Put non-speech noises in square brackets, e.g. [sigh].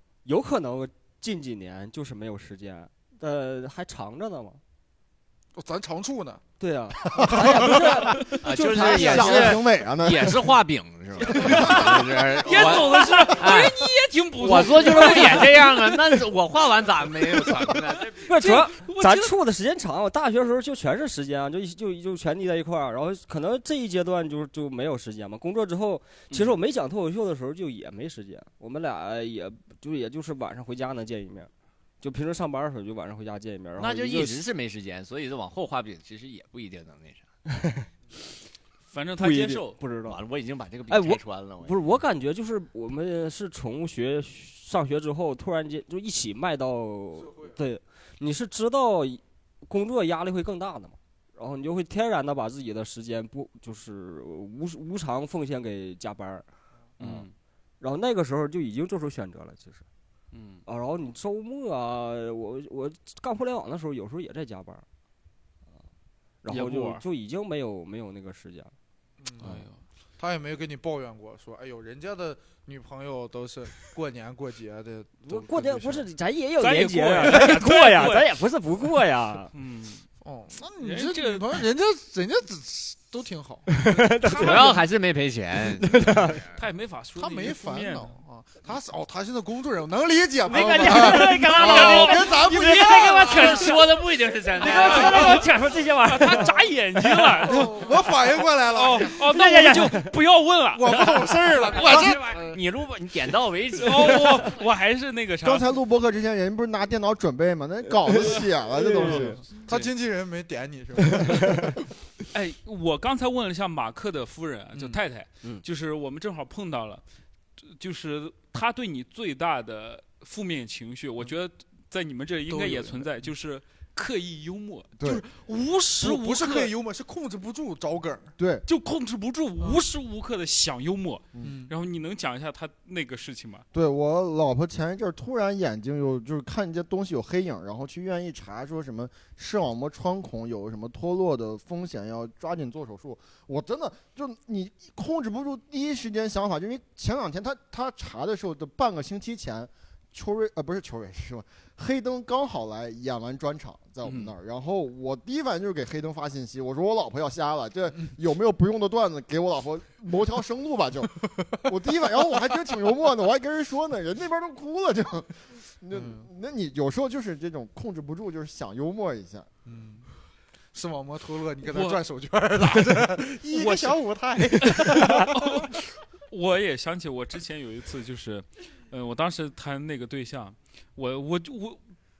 有可能近几年就是没有时间，呃，还长着呢嘛。哦咱长处呢，对 [laughs] 啊，咱也不是啊，就是是也想的是挺美啊，那也是画饼是吧？ [laughs] 就是也我走的是，我哎说你也挺不错。我做俱乐部也这样啊，那我画完咋没有成呢？这不是主要我咱觉得处的时间长，我大学时候就全是时间啊，就一就就全腻在一块儿。然后可能这一阶段就就没有时间嘛。工作之后，其实我没讲脱口秀的时候就也没时间，我们俩也就也就是晚上回家能见一面，就平时上班的时候就晚上回家见一面。然后那就一个一直是没时间，所以就往后画饼其实也不一定能那啥。反正他不一接定受，不知道完。了，我已经把这个饼哎拆我穿了，我不是，我感觉就是我们是从学上学之后，突然间就一起迈到，对，你是知道工作压力会更大的嘛，然后你就会天然的把自己的时间不就是无无偿奉献给加班儿，嗯嗯然后那个时候就已经做出选择了，其实嗯啊，然后你周末啊，我我干互联网的时候，有时候也在加班儿，啊，也然后不玩就儿就已经没有没有那个时间了。哎呦，他也没有跟你抱怨过，说哎呦，人家的女朋友都是过年过节的，都我过跟年这不事是咱也有咱也年节过呀，呀咱也过呀，过呀咱也不是不过呀。嗯，哦，那你人这这女朋友，人家人家只都 [laughs] 挺好，主要还是没赔 [laughs] 钱。他也没法说他那没些负烦面恼的啊，他是哦，他现在工作人，我能理解吗？没感觉，啊干嘛哦呢？跟咱你不一别样跟我啊。扯，说的不一定是真你跟我扯，别跟我扯出这些玩意儿。他眨眼睛了。哦我反应过来哦了，哦，那我们就不要问了。我不懂 [laughs] 事儿了，我这 [laughs] 你录吧，你点到为止。哦，我我还是那个啥，刚才录播客之前，人不是拿电脑准备吗？那稿子写 [laughs] 了，啊这都嗯是。他经纪人没点你是 [laughs] 吧？哎，我刚才问了一下马克的夫人，啊就嗯太太，嗯就是我们正好碰到了，就是他对你最大的负面情绪，嗯我觉得在你们这应该也存在，就是刻意幽默，就对是无时不无不是刻刻意幽默，是控制不住找梗儿。对，就控制不住，无时无刻的想幽默。嗯，然后你能讲一下他那个事情吗？对我老婆前一阵儿突然眼睛有，就是看见东西有黑影，然后去医院一查，说什么视网膜穿孔有什么脱落的风险，要抓紧做手术。我真的就你控制不住第一时间想法，就因为前两天她她查的时候的半个星期前，秋瑞呃不是秋瑞是吧？黑灯刚好来演完专场在我们那儿，然后我第一反应就是给黑灯发信息，我说我老婆要瞎了，这有没有不用的段子给我老婆谋条生路吧就。 [laughs] 我第一晚，然后我还真挺幽默的，我还跟人说呢，人那边都哭了就。那、嗯那你有时候就是这种控制不住，就是想幽默一下。嗯，视网膜脱落，你搁那我转手绢儿咋着？一我个小舞台。我也想起我之前有一次，就是，呃，我当时谈那个对象，我我就我